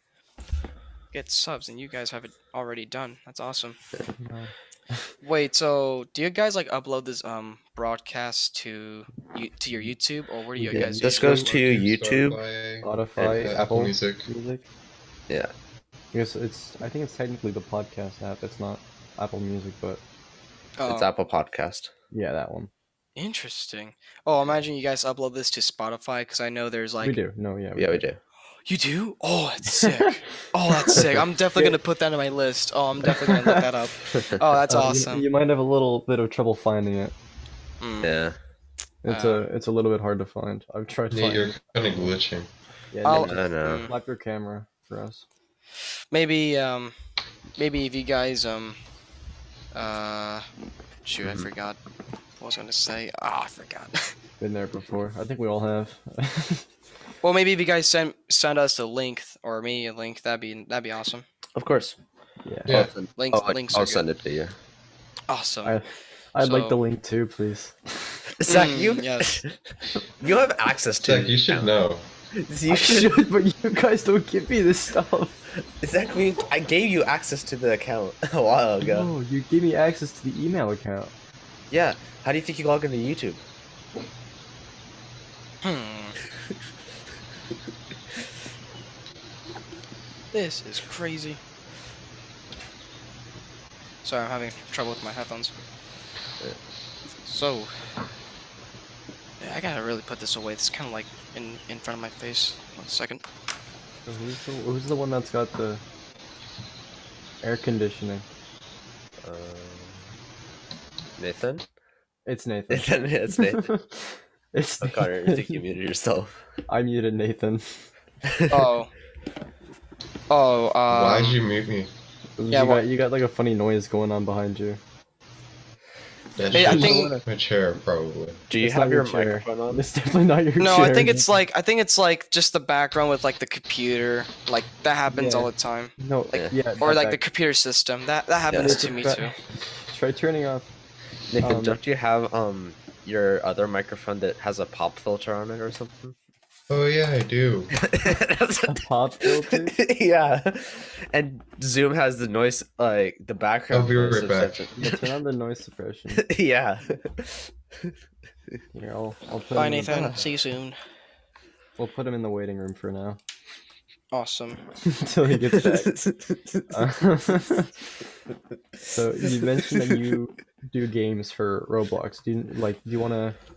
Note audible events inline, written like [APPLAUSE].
get subs and you guys have it already done. That's awesome. [LAUGHS] No. Wait, so do you guys like upload this um broadcast to you, to your YouTube or where do you Yeah, guys? this usually- goes to Spotify, YouTube. Spotify, uh, Apple Apple Music. Music. Yeah. Yes, it's. I think it's technically the podcast app. It's not Apple Music, but Oh, It's Apple Podcast. yeah, that one. interesting. Oh, imagine you guys upload this to Spotify because I know there's like we do. No, yeah. Yeah, we do. you do. Oh, that's [LAUGHS] sick. oh, that's sick. I'm definitely gonna put that in my list. Oh, I'm definitely gonna look that up. [LAUGHS] Oh, that's [LAUGHS] Uh, you- awesome. You, might have a little bit of trouble finding it. Mm. yeah. It's Uh, a. It's a little bit hard to find. I've tried Nate, finding. you're it. kind of glitching. Yeah, I'll- Nick, I know. Mm. slap your camera for us. Maybe um, maybe if you guys um, uh, shoot, I Mhm. forgot what I was gonna say. Ah, I forgot. Been there before. I think we all have. [LAUGHS] Well, maybe if you guys send send us a link th- or me a link, that'd be that'd be awesome. Of course. yeah. Yeah. I'll send, Links, I'll, links Oh, I'll are send it to you. [LAUGHS] good. awesome. I, I'd like So- the link too, please. Zach, Mm, you yes. [LAUGHS] you have access to. Zach, you should know. You [LAUGHS] I should. should, but you guys don't give me this stuff. Zach, we, I gave you access to the account [LAUGHS] a while ago. No, you gave me access to the email account. Yeah. How do you think you log into YouTube? Hmm. [LAUGHS] This is crazy. Sorry, I'm having trouble with my headphones. So, yeah, I gotta really put this away. It's kind of like in in front of my face. [LAUGHS] One second. So who's the who's the one that's got the air conditioning? Um, Nathan? It's Nathan. [LAUGHS] Nathan, it's [LAUGHS] Nathan. [LAUGHS] it's Oh, Connor, I think you Nathan. muted yourself. I muted Nathan. Oh. Oh. Um, Why did you mute me? Yeah, you, well- got, you got like a funny noise going on behind you. That's Hey, I just think- my chair probably. [LAUGHS] Do you It's have not your your chair. microphone on? It's definitely not [LAUGHS] your No, I chair, think it's Nathan. like I think it's like just the background with like the computer, like that happens Yeah. all the time, no, Yeah. like, yeah, or that like the back- computer system. That that happens it's to a me cra- too. [LAUGHS] Try turning off. Nathan, Um, don't you have um your other microphone that has a pop filter on it or something? Oh yeah, I do. [LAUGHS] That's [LAUGHS] A what- pop filter. yeah, and Zoom has the noise like the background. I'll be noise right back. Yeah, subsection. turn on the noise suppression. [LAUGHS] yeah. Here, I'll, I'll put. Bye, him in the- Nathan. See you soon. we'll put him in the waiting room for now [LAUGHS] Awesome. until he gets back. [LAUGHS] Uh, [LAUGHS] [LAUGHS] so you mentioned that [LAUGHS] you do games for Roblox. Do you like? Do you want to